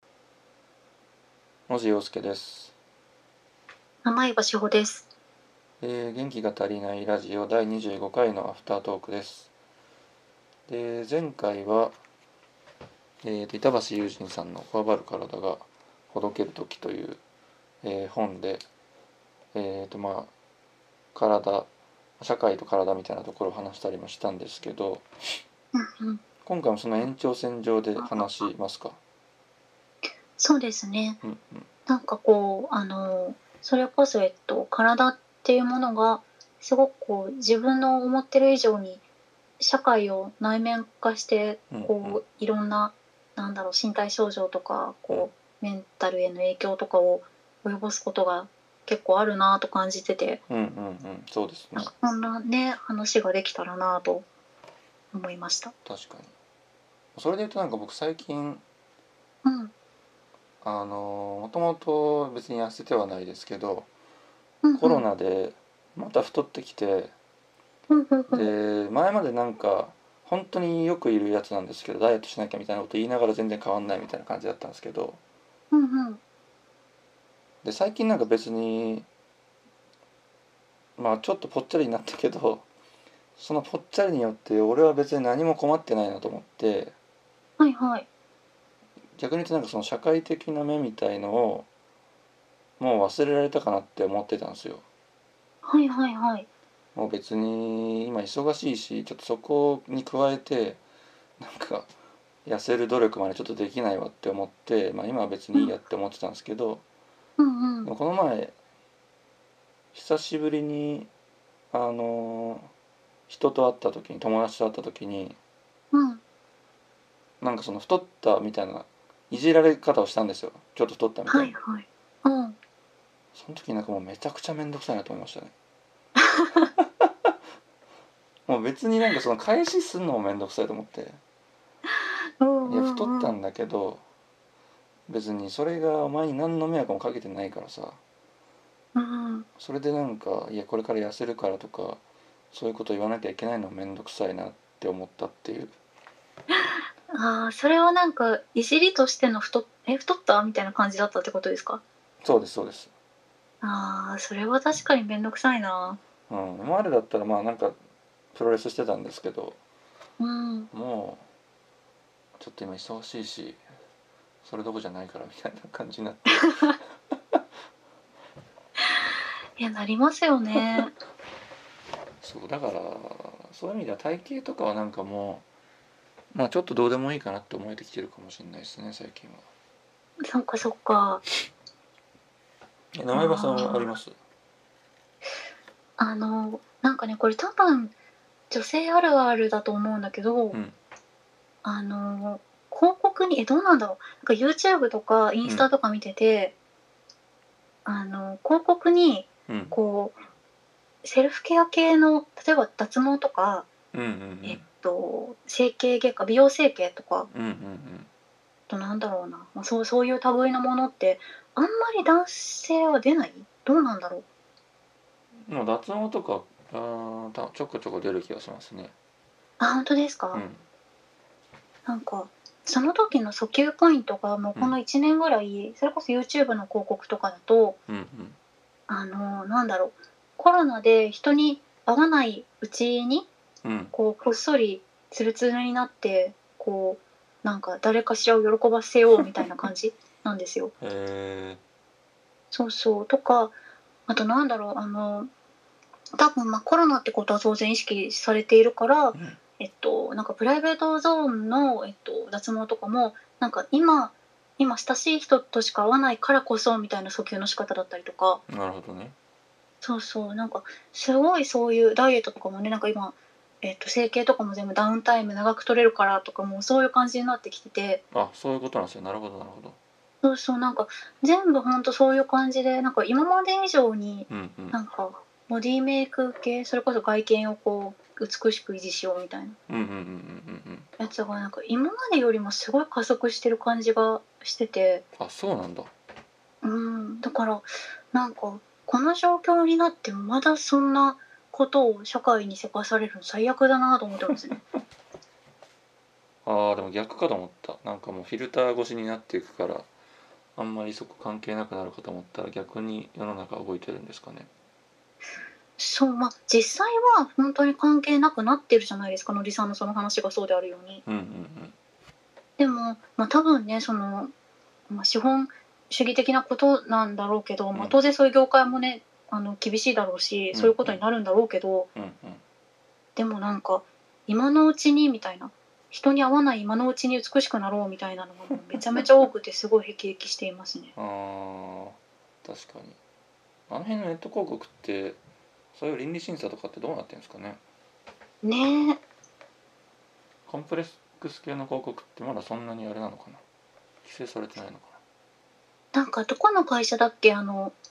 野地洋介です、七井志保です。えー元気が足りないラジオ第25回のアフタートークですで前回は、えーと板橋友人さんの「こわばる体がほどける時」という、えー本でえーとまあ体社会と体みたいなところを話したりもしたんですけどうんうん、今回もその延長線上で話しますか、そうですね。うんうん、なんかこうあのそれこそえっと体っていうものがすごくこう自分の思ってる以上に社会を内面化してうんうんこういろんななんだろう身体症状とかこうメンタルへの影響とかを及ぼすことが結構あるなぁと感じててうんうんうんそうですねなんかこんなね話ができたらなぁと思いました。確かにそれで言うとなんか僕最近うんあのもともと別に痩せてはないですけどうんうんコロナでまた太ってきて、うんうんうんで前までなんか本当によくいるやつなんですけどダイエットしなきゃみたいなこと言いながら全然変わんないみたいな感じだったんですけどうんうんで最近なんか別にまあちょっとぽっちゃりになったけどそのぽっちゃりによって俺は別に何も困ってないなと思ってはいはい。逆に言うとなんかその社会的な目みたいのをもう忘れられたかなって思ってたんですよ。はいはいはい。もう別に今忙しいしちょっとそこに加えてなんか痩せる努力までちょっとできないわって思って、まあ、今は別にいいやって思ってたんですけどうでんうん。もこの前久しぶりにあのー人と会った時に友達と会った時にうん。なんかその太ったみたいないじられ方をしたんですよちょっと太ったみたいな、はいはい。うん。その時なんかもうめちゃくちゃ面倒くさいなと思いましたねもう別になんかその返しすんのも面倒くさいと思ってうんいうんやうん太ったんだけど別にそれがお前に何の迷惑もかけてないからさうんうん。それでなんかいやこれから痩せるからとかそういうこと言わなきゃいけないのは面倒くさいなって思ったっていうああ、それはなんか、いじりとしての太っ、え、太ったみたいな感じだったってことですかそうですそうです、ああ、それは確かにめんどくさいな。うん、今までだったらまあなんかプロレスしてたんですけどうん。もうちょっと今忙しいしそれどこじゃないからみたいな感じになっていや、なりますよね。 そうだからそういう意味では体型とかはなんかもうまあちょっとどうでもいいかなって思えてきてるかもしれないですね最近は。そっかそっか。え名前場さんはありますあの、なんかね、これ多分、女性あるあるだと思うんだけど、うんあの、広告に、え、どうなんだろう。なんか YouTube とかインスタとか見てて、あの、広告に、うんこうセルフケア系の例えば脱毛とか、うんうんえっと整形外科美容整形とかうんうんうんあとなんだろうな、まあ、そうそういう類のものってあんまり男性は出ないどうなんだろううんもう脱毛とかあーたちょこちょこ出る気がしますねあ本当ですか、うんなんかその時の訴求ポイントがもうこの1年ぐらい、それこそ YouTube の広告とかだとうんうんあのなんだろうコロナで人に会わないうちにうんこうこっそりツルツルになってこうなんか誰かしらを喜ばせようみたいな感じなんですよ。えそうそうとかあとなんだろうあの多分まあコロナってことは当然意識されているからー、う、んえっと、なんかプライベートゾーンの、えっと、脱毛とかもなんか今今親しい人としか会わないからこそみたいな訴求の仕方だったりとか。なるほどねそうそうなんかすごいそういうダイエットとかもねなんか今、えっと整形とかも全部ダウンタイム長く取れるからとかもうそういう感じになってきててあそういうことなんですよなるほどなるほどそうそうなんか全部ほんとそういう感じでなんか今まで以上にうんうんなんかボディメイク系それこそ外見をこう美しく維持しようみたいなうんうんうんうんうんうんやつがなんか今までよりもすごい加速してる感じがしててあそうなんだうんだからなんかこの状況になってもまだそんなことを社会にせかされるの最悪だなと思ってますね。あーでも逆かと思ったなんかもうフィルター越しになっていくからあんまりそこ関係なくなるかと思ったら逆に世の中動いてるんですかねそうまあ実際は本当に関係なくなってるじゃないですかのりさんのその話がそうであるようにうんうんでも、まあ、多分ねその、まあ、資本主義的なことなんだろうけど、まうあ、ん当然そういう業界もねあの厳しいだろうしうんそういうことになるんだろうけどうんうんうんでもなんか今のうちにみたいな人に合わない今のうちに美しくなろうみたいなのがもうめちゃめちゃ多くてすごい辟易していますね。あー確かにあの辺のネット広告ってそういう倫理審査とかってどうなってるんですかねねえコンプレックス系の広告ってまだそんなにあれなのかな規制されてないのかなんかどこの会社だっけあの